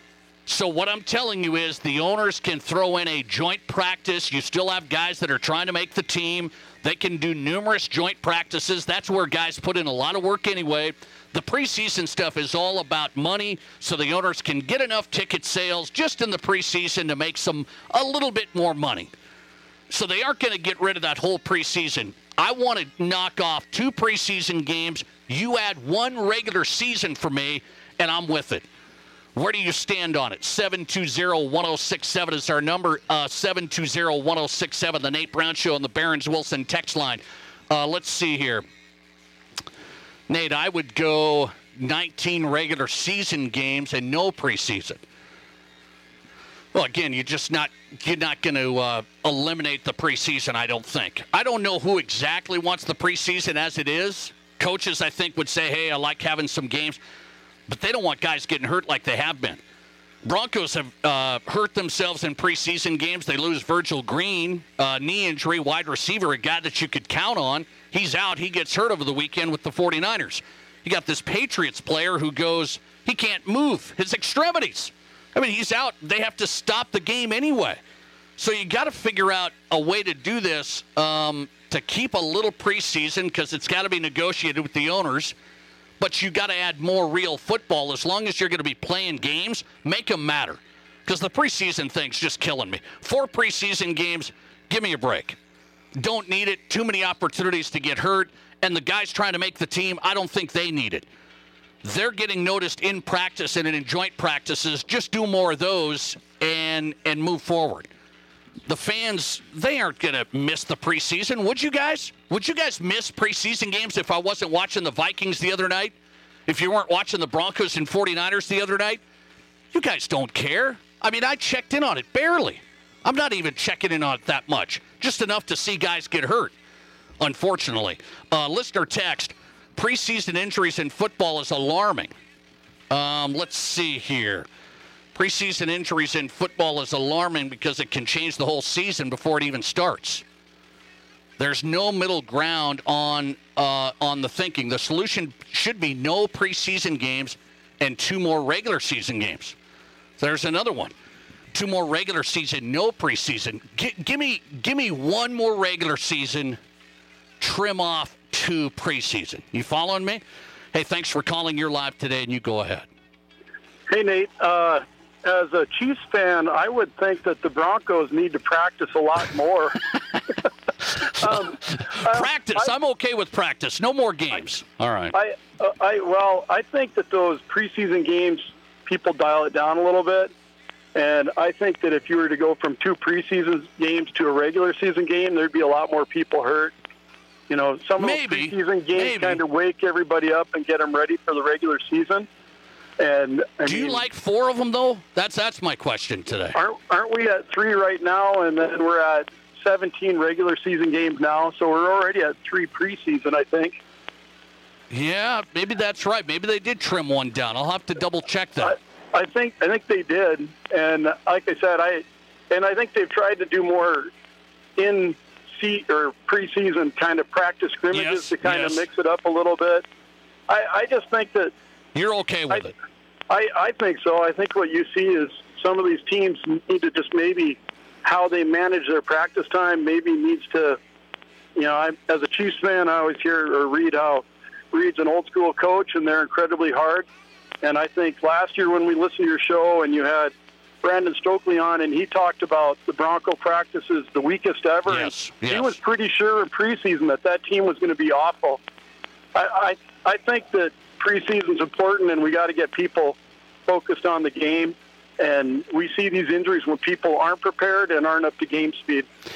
So, what I'm telling you is the owners can throw in a joint practice. You still have guys that are trying to make the team. They can do numerous joint practices. That's where guys put in a lot of work anyway. The preseason stuff is all about money, so the owners can get enough ticket sales just in the preseason to make some a little bit more money. So they aren't going to get rid of that whole preseason. I want to knock off two preseason games. You add one regular season for me, and I'm with it. Where do you stand on it? 720-1067 is our number. Uh, 720-1067, the Nate Brown Show on the Barons Wilson text line. Uh, let's see here. Nate, I would go 19 regular season games and no preseason. Well, again, you're just not you're not going to uh, eliminate the preseason. I don't think. I don't know who exactly wants the preseason as it is. Coaches, I think, would say, "Hey, I like having some games," but they don't want guys getting hurt like they have been. Broncos have uh, hurt themselves in preseason games. They lose Virgil Green, uh, knee injury, wide receiver, a guy that you could count on. He's out. He gets hurt over the weekend with the 49ers. You got this Patriots player who goes, he can't move his extremities. I mean, he's out. They have to stop the game anyway. So you got to figure out a way to do this um, to keep a little preseason because it's got to be negotiated with the owners. But you got to add more real football. As long as you're going to be playing games, make them matter. Because the preseason thing's just killing me. Four preseason games, give me a break. Don't need it. Too many opportunities to get hurt. And the guys trying to make the team, I don't think they need it they're getting noticed in practice and in joint practices. Just do more of those and and move forward. The fans, they aren't to miss the preseason. Would you guys? Would you guys miss preseason games if I wasn't watching the Vikings the other night? If you weren't watching the Broncos and 49ers the other night? You guys don't care. I mean, I checked in on it barely. I'm not even checking in on it that much, just enough to see guys get hurt, unfortunately. Uh, listener text preseason injuries in football is alarming. Um, let's see here. Preseason injuries in football is alarming because it can change the whole season before it even starts. There's no middle ground on uh, on the thinking. The solution should be no preseason games and two more regular season games. There's another one. Two more regular season, no preseason. G- give me give me one more regular season. Trim off to preseason. You following me? Hey, thanks for calling. You're live today, and you go ahead. Hey, Nate. Uh, as a Chiefs fan, I would think that the Broncos need to practice a lot more. um, practice. I, am okay with practice. No more games. I, All right. I, uh, I well, I think that those preseason games, people dial it down a little bit. And I think that if you were to go from two preseason games to a regular season game, there'd be a lot more people hurt. You know, some maybe, of the preseason games kind of wake everybody up and get them ready for the regular season. And I do mean, you like four of them though? That's that's my question today. Aren't aren't we at three right now, and then we're at 17 regular season games now, so we're already at three preseason, I think. Yeah, maybe that's right. Maybe they did trim one down. I'll have to double check that. I, think I think they did, and like I said, I and I think they've tried to do more in seat or preseason kind of practice scrimmages yes, to kind yes. of mix it up a little bit. I, I just think that you're okay with I, it. I, I think so. I think what you see is some of these teams need to just maybe how they manage their practice time maybe needs to, you know, I, as a Chiefs fan, I always hear or read how Reid's an old school coach and they're incredibly hard. And I think last year when we listened to your show and you had Brandon Stokley on, and he talked about the Bronco practices the weakest ever. Yes, and yes. He was pretty sure in preseason that that team was going to be awful. I, I I think that preseason's important, and we got to get people focused on the game. And we see these injuries when people aren't prepared and aren't up to game speed.